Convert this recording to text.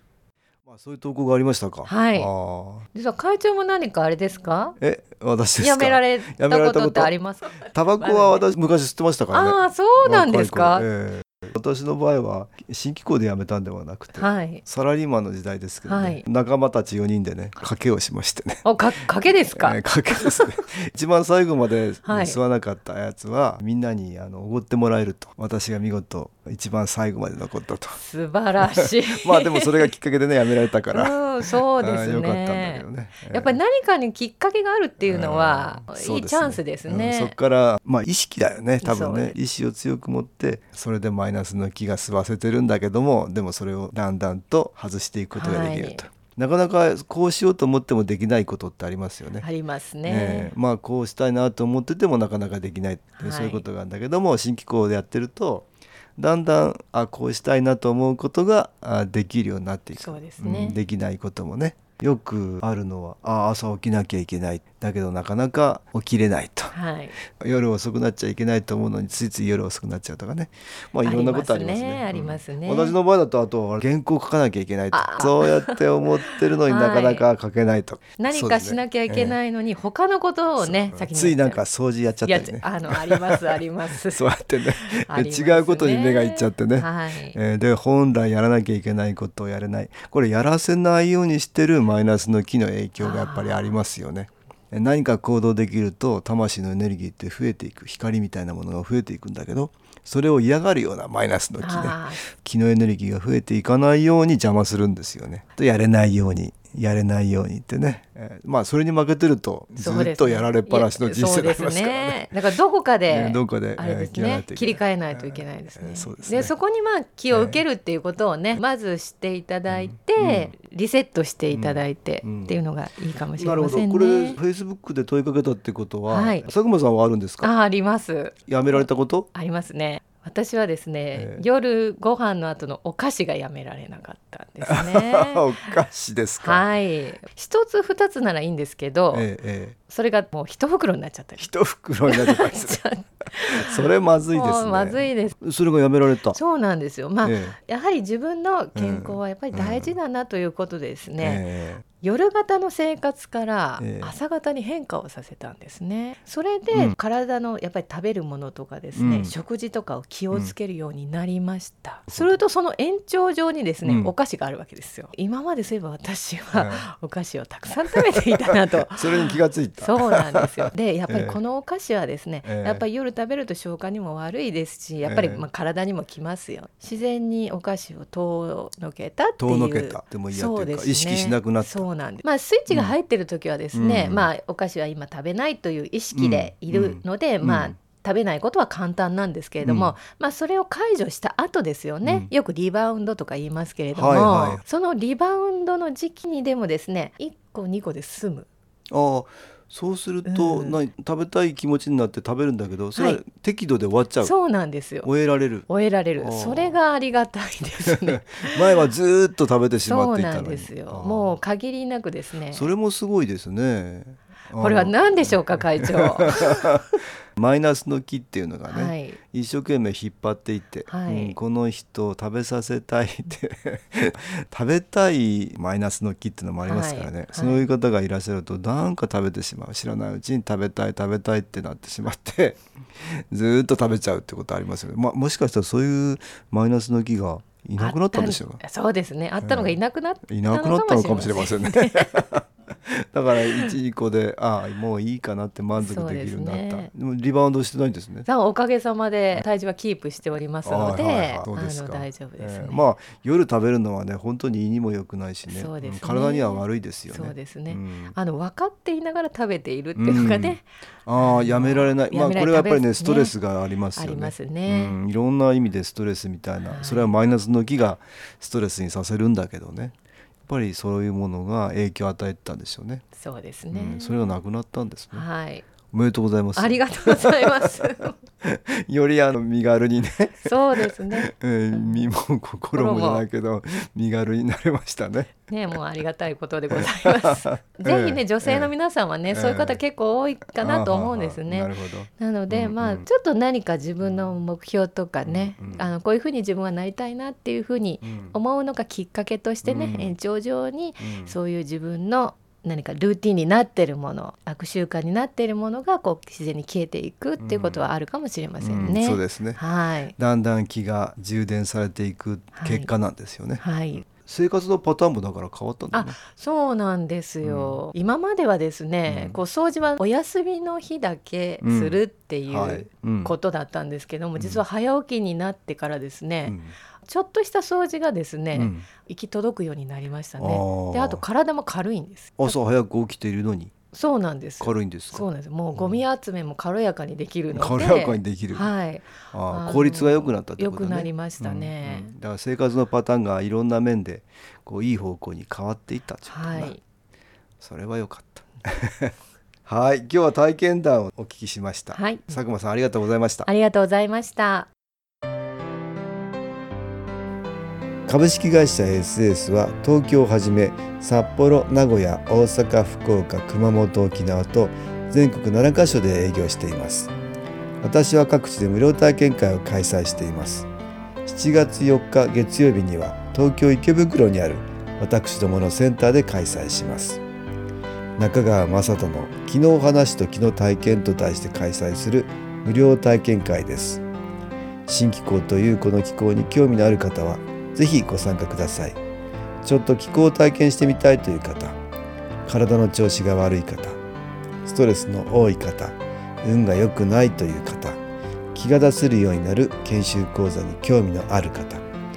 まあそういう投稿がありましたかはいあー実は会長も何かあれですかえ私ですかやめられやためられこたこととってありますか、タバコは私昔吸ってましたからねああそうなんですか、若い頃ええ私の場合は新機構で辞めたんではなくて、はいサラリーマンの時代ですけどね、はい仲間たち4人でね賭けをしましてねおか賭けですか、えー賭けです ね一番最後まではい吸わなかったやつは、みんなにあのおごってもらえると私が見事一番最後まで残ったと素晴らしい まあでもそれがきっかけでねやめられたからうん そうであーすねよかったんだけどね、えーやっぱり何かにきっかけがあるっていうのはうん、そういいチャンスですね。うんそこからまあ意識だよね多分そうね意識を強く持ってそれでマイナスの気が吸わせてるんだけどもでもそれをだんだんと外していくことができると、はなかなかこうしようと思ってもできないことってありますよね。ありますええね。まあこうしたいなと思っててもなかなかできないっていうはいそういうことがあるんだけども、新機構でやってるとだんだんあこうしたいなと思うことがあできるようになっていくそうですねんできないこともねよくあるのはあ朝起きなきゃいけないだけどなかなか起きれないと はい。夜遅くなっちゃいけないと思うのについつい夜遅くなっちゃうとかねまあいろんなことありますね。ありますねうありますねん私の場合だとあとは原稿書かなきゃいけないとあーそうやって思ってるのになかなか書けないと、 何かしなきゃいけいないのに、他のことをね、先にやっちつゃういなんか掃除やっちゃっいやたりねあのありますあります。 そうやってねありますね違うことに目がいっちゃってね、はい。えーで本来やらなきゃいけないことをやれないこれやらせないようにしてるマイナスの気の影響がやっぱりありますよねえ何か行動できると魂のエネルギーって増えていく光みたいなものが増えていくんだけどそれを嫌がるようなマイナスの気ねあ気のエネルギーが増えていかないように邪魔するんですよね。とやれないようにやれないようにってね、えーまあそれに負けてるとずそうですねっとやられっぱなしの人生になりますからいやそうね。ですだからどこかで、ねどっかであれでえーす切らないねといけない切り替えないといけないですね。えーそうですねそこにまあ気を受けるっていうことをね、まずしていただいて、リセットしていただいて、うんっていうのがいいかもしれなるまほせど。んこれね。フェイスブックで問いかけたってことは、はい佐久間さんはあるんですか。あありますやめられたこと？ありますね。私はですね、えー夜ご飯の後のお菓子がやめられなかったんです ね。おかしいですか。はい、一つ二つならいいんですけど、ええええそれがもう一袋になっちゃったり。一袋になって ますね。それまずいですもね。うまずいです。それがやめられた。そうなんですよ。まあ、ええやはり自分の健康はやっぱり大事だなということでですね、え夜型の生活からええ朝型に変化をさせたんですねそれうでん体のやっぱり食べるものとかですね、うん食事とかを気をつけるようになりました、するとその延長上にですね、うんお菓子があるわけですよ今までそういえば私えはお菓子をたくさん食べていたな とえそれに気がついた。そうなんですよ。で、やっぱえりえこのお菓子はですね、ええやっぱり夜食べると消化にも悪いですし、やっぱりええまあ体にもきますよ。自然にお菓子を遠のけたっていう。遠のけたでもいいやというかそですね意識しなくなったそうなんです。まあスイッチが入ってる時はですね、うんまあお菓子は今食べないという意識でいるので、うんまうあん。食べないことは簡単なんですけれども、うんまあそれを解除した後ですよね、うんよくリバウンドとか言いますけれども、はいはいそのリバウンドの時期にでもですね1個2個で済むああそうすると、うんな食べたい気持ちになって食べるんだけどそれはは適度で終わっちゃう、そうなんですよ終えられる終えられあるーそれがありがたいです ね前はずーっと食べてしまそっうていたなのんにですよああもう限りなくですねそれもすごいですねこれはあ何でしょうか会長あマイナスの気っていうのがね、はい一生懸命引っ張っていって、はいうんこの人を食べさせたいって 食べたいマイナスの気っていうのもありますからね、はいそういう方がいらっしゃるとなんか食べてしまう知らないうちに食べたい食べたいってなってしまって ずーっと食べちゃうってことありますよね、まあ、もしかしたらそういうマイナスの気がいなくなったんでしょうかあたそうですねあったのがいなくなったいなくなったのかもしれませんね。 だから一個でああもういいかなって満足できるようになった。でそうですねもリバウンドしてないんですね。さあおかげさまで体重はキープしておりますので、はいはいはいそうですあかの大丈夫ですね、ええまあ夜食べるのはね本当に胃にも良くないしねそうですねん体には悪いですよね。そうですねんあの分かっていながら食べているっていうのがね、ああやめられない。まやあこめられれはやっぱりねス食トべレるスがありますよね。ありますねうんいろんな意味でストレスみたいな、はいそれはマイナスの気がストレスにさせるんだけどね。やっぱりそういうものが影響を与えてたんでしょうね。そうですうね、ん、それがなくなったんですね。はいおめでとうございますありがとうござい ます。よりあの身軽にね、そうですね。えー身も心もじゃないけど身軽になれましたねね、もうありがたいことでござい ます。ぜひね、女性の皆さんはね、ええそういう方結構多いかなと思うんですね。あーはーはーなるほどなので、うんまあうんちょっと何か自分の目標とかね、うんうんあのこういうふうに自分はなりたいなっていうふうにうん思うのがきっかけとしてね、うん延長上にうんそういう自分の何かルーティンになってるもの悪習慣になってるものがこう自然に消えていくっていうことはあるかもしれませんね。うんそうですねはい、だんだん気が充電されていく結果なんですよね、はい生活のパターンもだから変わったんだねそうなんですよ、今まではですね、うんこう掃除はお休みの日だけするっていう、はいうんことだったんですけども、うん実は早起きになってからですね、うんちょっとした掃除がですね、うん行き届くようになりましたあねーであと体も軽いんです朝早く起きているのにそうなんです軽いんですかそうなんですもうゴミ集めも軽やかにできるので軽やかにできる、はいああーの効率が良くなったってことね良くなりましたねうんうんだから生活のパターンがいろんな面でこういい方向に変わっていったってことだはないそれは良かった はい今日は体験談をお聞きしました、はい佐久間さんありがとうございましたありがとうございました株式会社 SS は東京をはじめ札幌名古屋大阪福岡熊本沖縄と全国7カ所で営業しています私は各地で無料体験会を開催しています7月4日月曜日には東京池袋にある私どものセンターで開催します中川雅人の「昨日話と昨日体験」と題して開催する無料体験会です新機構というこの機構に興味のある方はぜひご参加くださいちょっと気候を体験してみたいという方体の調子が悪い方ストレスの多い方運が良くないという方気が出せるようになる研修講座に興味のある方